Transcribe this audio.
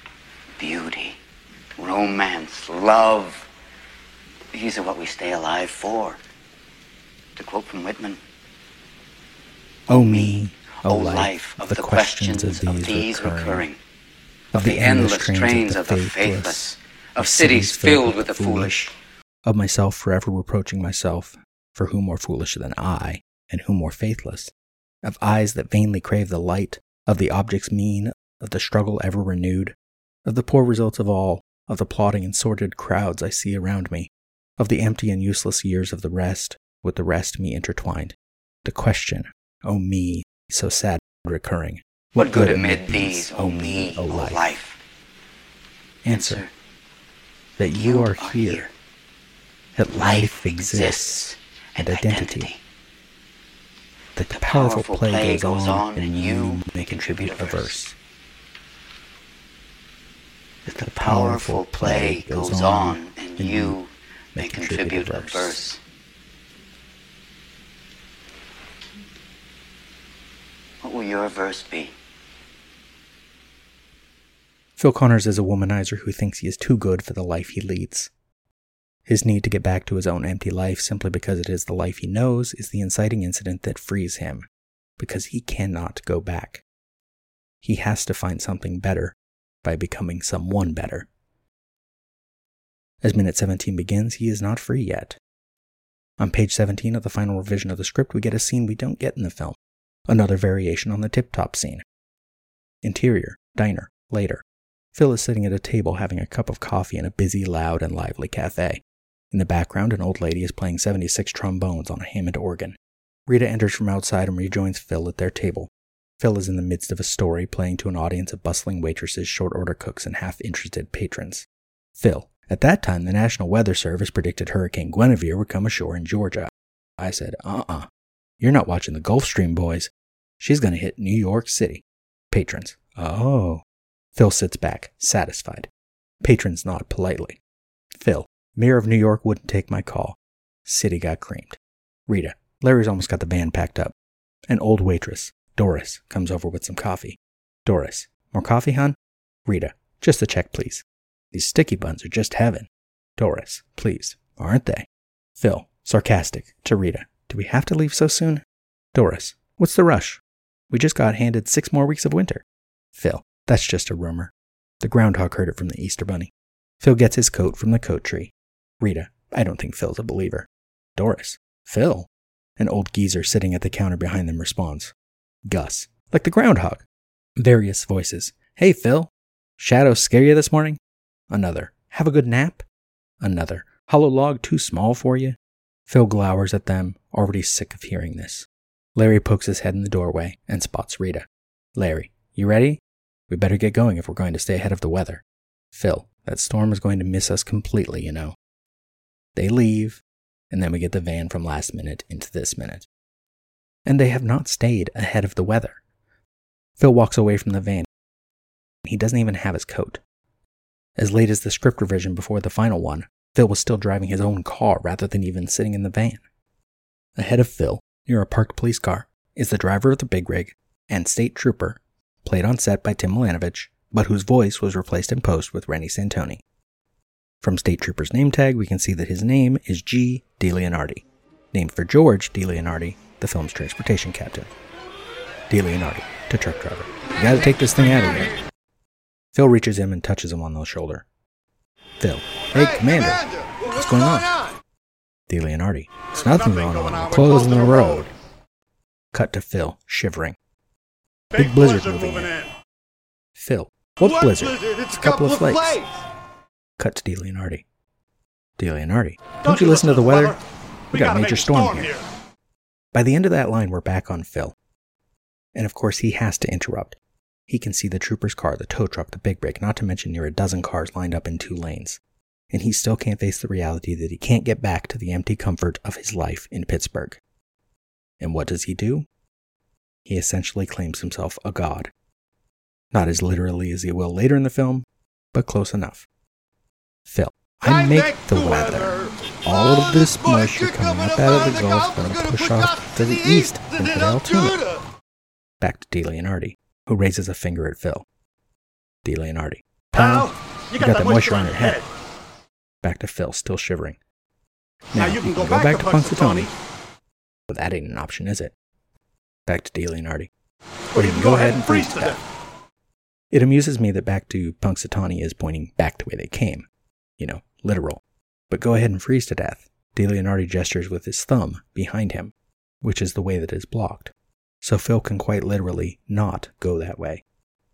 beauty, romance, love, these are what we stay alive for. To quote from Whitman, O me, O life, of the questions of these recurring, recurring, of the endless trains of the faithless, of cities filled with the foolish, of myself forever reproaching myself, for who more foolish than I, and who more faithless, of eyes that vainly crave the light, of the objects mean, of the struggle ever renewed, of the poor results of all, of the plotting and sordid crowds I see around me, of the empty and useless years of the rest, with the rest me intertwined. The question, O me, so sad recurring, What good amid these, O me, O O life? life? Answer, that you are here, that life exists, and identity. That the powerful play goes on, and you may contribute a verse. That the Powerful play goes on, and you may contribute a verse. What will your verse be? Phil Connors is a womanizer who thinks he is too good for the life he leads. His need to get back to his own empty life simply because it is the life he knows is the inciting incident that frees him, because he cannot go back. He has to find something better by becoming someone better. As minute 17 begins, he is not free yet. On page 17 of the final revision of the script, we get a scene we don't get in the film another variation on the tip top scene. Interior, diner, later. Phil is sitting at a table having a cup of coffee in a busy, loud, and lively cafe. In the background, an old lady is playing 76 trombones on a Hammond organ. Rita enters from outside and rejoins Phil at their table. Phil is in the midst of a story playing to an audience of bustling waitresses, short order cooks, and half interested patrons. Phil, at that time, the National Weather Service predicted Hurricane Guinevere would come ashore in Georgia. I said, uh uh. You're not watching the Gulf Stream, boys. She's going to hit New York City. Patrons, oh. Phil sits back, satisfied. Patrons nod politely. Phil, Mayor of New York wouldn't take my call. City got creamed. Rita, Larry's almost got the band packed up. An old waitress, Doris, comes over with some coffee. Doris, more coffee, hon? Rita, just a check, please. These sticky buns are just heaven. Doris, please, aren't they? Phil, sarcastic, to Rita, do we have to leave so soon? Doris, what's the rush? We just got handed six more weeks of winter. Phil, that's just a rumor. The groundhog heard it from the Easter Bunny. Phil gets his coat from the coat tree. Rita, I don't think Phil's a believer. Doris, Phil? An old geezer sitting at the counter behind them responds. Gus, like the groundhog. Various voices. Hey, Phil. Shadows scare you this morning? Another. Have a good nap? Another. Hollow log too small for you? Phil glowers at them, already sick of hearing this. Larry pokes his head in the doorway and spots Rita. Larry, you ready? We better get going if we're going to stay ahead of the weather. Phil, that storm is going to miss us completely, you know. They leave, and then we get the van from last minute into this minute. And they have not stayed ahead of the weather. Phil walks away from the van. He doesn't even have his coat. As late as the script revision before the final one, Phil was still driving his own car rather than even sitting in the van. Ahead of Phil, near a parked police car, is the driver of the big rig and state trooper, played on set by Tim Milanovich, but whose voice was replaced in post with Reni Santoni. From State Trooper's name tag, we can see that his name is G. DeLeonardi, named for George DeLeonardi, the film's transportation captain. DeLeonardi to truck driver. You gotta take this thing out of here. Phil reaches him and touches him on the shoulder. Phil, hey, Commander, what's going on? DeLeonardi, it's nothing wrong when we're closing the road. Cut to Phil, shivering. Big blizzard moving in. Phil, what blizzard? It's a couple of flakes. Cut to DeLeonardi. DeLeonardi, don't you listen to the weather? We got a major storm here. By the end of that line, we're back on Phil. And of course, he has to interrupt. He can see the trooper's car, the tow truck, the big rig, not to mention near a dozen cars lined up in two lanes. And he still can't face the reality that he can't get back to the empty comfort of his life in Pittsburgh. And what does he do? He essentially claims himself a god. Not as literally as he will later in the film, but close enough. Phil, I make the weather. All of this moisture coming up out of the Gulf going to push off to the east into the Altoona. Back to DeLeonardi, who raises a finger at Phil. DeLeonardi, pal, you got that moisture on your head. Back to Phil, still shivering. Now, you can go back to Punxsutawney. But that ain't an option, is it? Back to DeLeonardi. Or you can go ahead and freeze to death. It amuses me that back to Punxsutawney is pointing back the way they came. You know, literal. But go ahead and freeze to death. DeLeonardi gestures with his thumb behind him, which is the way that is blocked. So Phil can quite literally not go that way.